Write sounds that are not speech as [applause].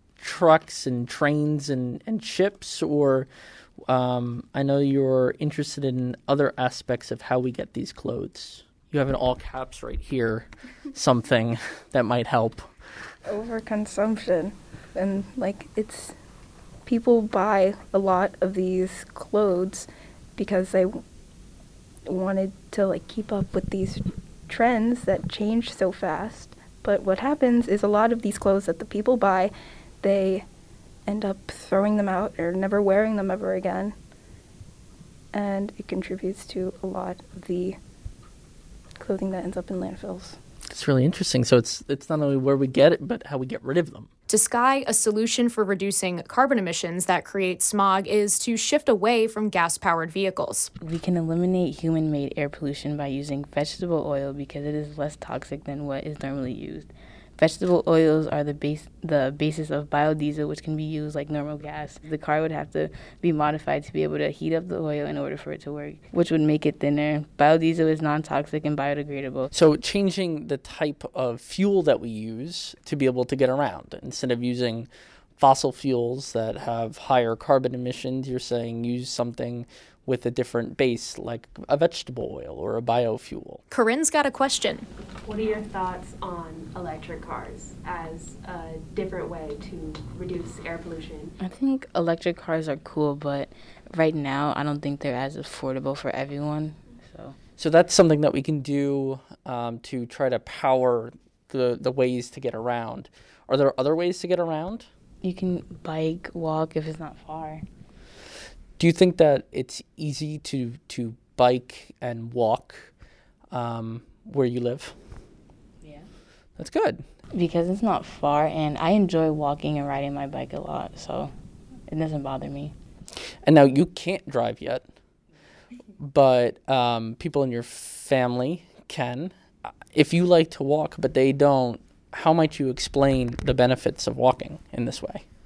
trucks and trains and, and ships, or um, I know you're interested in other aspects of how we get these clothes. You have an all caps right here something [laughs] that might help. Overconsumption and like it's people buy a lot of these clothes because they wanted to like keep up with these trends that change so fast. But what happens is a lot of these clothes that the people buy, they end up throwing them out or never wearing them ever again. And it contributes to a lot of the clothing that ends up in landfills. It's really interesting. So it's it's not only where we get it, but how we get rid of them. To Sky, a solution for reducing carbon emissions that create smog is to shift away from gas powered vehicles. We can eliminate human made air pollution by using vegetable oil because it is less toxic than what is normally used. Vegetable oils are the base the basis of biodiesel, which can be used like normal gas. The car would have to be modified to be able to heat up the oil in order for it to work, which would make it thinner. Biodiesel is non-toxic and biodegradable. So changing the type of fuel that we use to be able to get around instead of using fossil fuels that have higher carbon emissions, you're saying use something with a different base, like a vegetable oil or a biofuel. Corinne's got a question. What are your thoughts on electric cars as a different way to reduce air pollution? I think electric cars are cool, but right now I don't think they're as affordable for everyone. So, so that's something that we can do um, to try to power the the ways to get around. Are there other ways to get around? You can bike, walk if it's not far. Do you think that it's easy to to bike and walk um, where you live? That's good. Because it's not far, and I enjoy walking and riding my bike a lot, so it doesn't bother me. And now you can't drive yet, but um, people in your family can. If you like to walk, but they don't, how might you explain the benefits of walking in this way?